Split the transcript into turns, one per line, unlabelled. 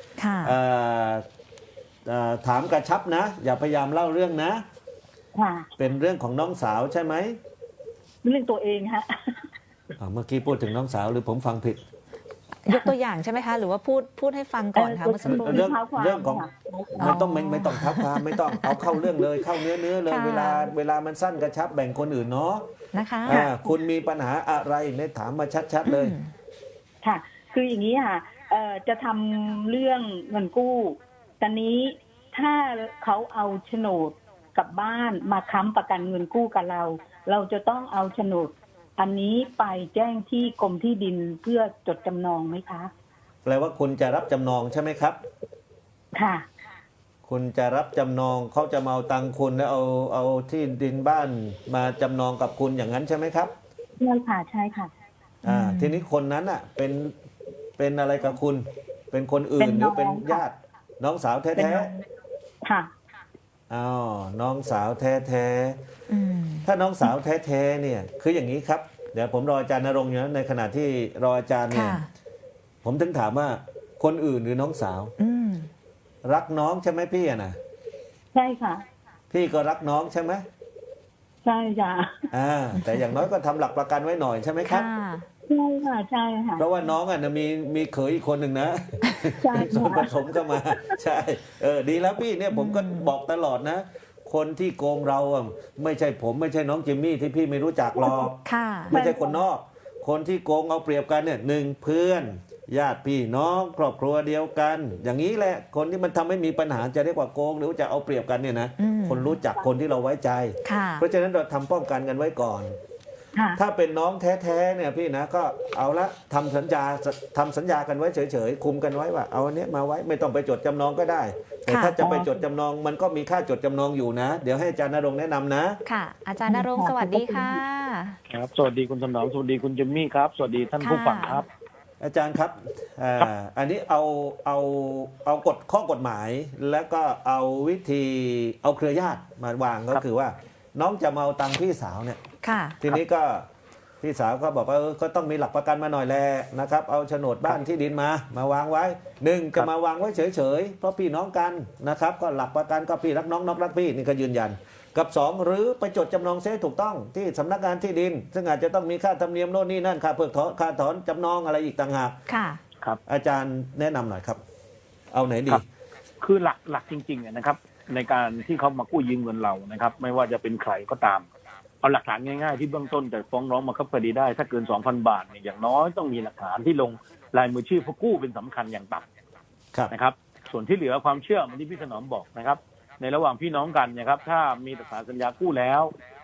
ค่ะ
เอ่อเอ่อถามกระชับนะ อย่าพยายามเล่าเรื่องนะ
ค่ะ
เป็นเรื่องของน้องสาวใช่ไหม
เรื่องตัวเองฮะ
อ่าเมื่อกี้พูดถึงน้องสาวหรือผมฟังผิด
ยกตัวอย่างใช่ไหมคะ หรือว่าพูดพูดให้ฟังก่อนคะ
เออ
เมื่อสักครู่
เรื่อง
ท้าความ
เรื่องของ
ค่ะ
ไม่ต้องไม่ไม่ต้องทับความไม่ต้องเอาเข้าเรื่องเลยเข้าเนื้อเนื้อเลย
ค่ะ
เวลาเวลามันสั้นกระชับแบ่งคนอื่นเนาะ
นะคะ
อ่าคุณมีปัญหาอะไรเนี่ยถามมาชัดๆเลย
อืม
ค่ะ คืออย่างนี้ค่ะเอ่อจะทำเรื่องเงินกู้ตอนนี้ถ้าเขาเอาโฉนดกับบ้านมาค้ำประกันเงินกู้กับเรา เราจะต้องเอาโฉนด อันนี้ไปแจ้งที่กรมที่ดินเพื่อจดจำนองไหมคะ
แปลว่าคุณจะรับจำนองใช่ไหมครับ
ค่ะ
คุณจะรับจำนองเขาจะมาเอาตังค์คุณแล้วเอาเอาที่ดินบ้านมาจำนองกับคุณอย่างนั้นใช่ไหมครับ
ใช่ค่ะใช่ค่ะ
อ่า
อืม
ทีนี้คนนั้นอะเป็นเป็นอะไรกับคุณ เป็นคนอื่
เป็นน
หรือเป็น
น้องค่ะ
ญาติ น้องสาว
เป็น
แท้
น้องค่ะ
ๆอ้าวน้องสาวแท้
อืม
ๆ ถ้าน้องสาวแท้ๆเนี่ยคืออย่างนี้ครับ เดี๋ยวผมรออาจารย์นรงค์อยู่นะในขณะที่รออาจารย์เนี่ย
ค่ะ
ผมถึงถามว่าคนอื่นหรือน้องสาว
อืม
รักน้องใช่ไหมพี่อะนะ
ใช่ค่ะ
พี่ก็รักน้องใช่ไหม
ใช่ค่ะ
อ่าแต่อย่างน้อยก็ทำหลักประกันไว้หน่อยใช่ไหมครับ
ค่ะ
ใช่ค่ะใช่ค่ะ
เพราะว่าน้องอะนะมีมีเขยอีกคนหนึ่งนะ
ใช่
ส่วนผ
ค่ะ
สมเข้ามา ใช่ เออดีแล้วพี่เนี่ยผมก็
อืม
บอกตลอดนะ คนที่โกงเราอะไม่ใช่ผมไม่ใช่น้องจิมมี่ที่พี่ไม่รู้จักหรอก
ค่ะ
ไม่ใช่คนนอก คนที่โกงเอาเปรียบกันเนี่ยหนึ่งเพื่อนญาติพี่น้องครอบครัวเดียวกัน อย่างนี้แหละคนที่มันทำให้มีปัญหาจะเรียกว่าโกง หรือว่าจะเอาเปรียบกันเนี่ยนะ
อืม
คนรู้จักคนที่เราไว้ใจ
ค่ะ
เพราะฉะนั้นเราทำป้องกันกันไว้ก่อน
ค่ะ
ถ้าเป็นน้องแท้ๆเนี่ยพี่นะก็เอาละทำสัญญาทำสัญญากันไว้เฉยๆคุมกันไว้ว่าเอาอันเนี้ยมาไว้ไม่ต้องไปจดจำนองก็ได้ แต่
ค่ะ
ถ้าจะไปจดจำนองมันก็มีค่าจดจำนองอยู่นะ เดี๋ยวให้อาจารย์นรงค์แนะนำนะ
ค่ะ อาจารย์นรงค์สวัสดีค่ะ
ครับ สวัสดีคุณถนอมสวัสดีคุณจิมมี่ครับ สวัสดีท่านผู้ฟังครับ
อาจารย์ครับเอ่อ
ครับ
อันนี้เอาเอาเอากฎข้อกฎหมาย แล้วก็เอาวิธีเอาเครือญาติมาวางก็คือว่า น้องจะมาเอาตังค์พี่สาวเนี่ย
ค่ะ
ทีนี้ก็พี่สาวก็บอกว่าเออก็ต้องมีหลักประกันมาหน่อยแหละนะครับ เอาโฉนดบ้านที่ดินมามาวางไว้หนึ่ง
ครั
จะ
บ
มาวางไว้เฉยๆเพราะพี่น้องกันนะครับ ก็หลักประกันก็พี่รักน้องน้องรักพี่นี่ก็ยืนยัน กับสองหรือไปจดจำนองเสียถูกต้องที่สำนักงานที่ดิน ซึ่งอาจจะต้องมีค่าธรรมเนียมโน่นนี่นั่นค่าเพิกถอนค่าถอนจำนองอะไรอีกต่างหาก
ค่ะ
ครับ
อาจารย์แนะนำหน่อยครับ เอาไหนดี
ครับ คือหลักหลักจริงๆอะนะครับ ในการที่เขามากู้ยืมเงินเรานะครับ ไม่ว่าจะเป็นใครก็ตาม เอาหลักฐานง่ายๆที่เบื้องต้นจะฟ้องร้องมาคับคดีได้ ถ้าเกิน2,000บาทเนี่ยอย่างน้อยต้องมีหลักฐานที่ลงลายมือชื่อผู้กู้เป็นสำคัญอย่างต่ำ
ครับ
นะครับ ส่วนที่เหลือความเชื่อเหมันที่พี่ถนอมบอกนะครับ ในระหว่างพี่น้องกันเนะครับ ถ้ามีเอกสารสัญญากู้แล้ว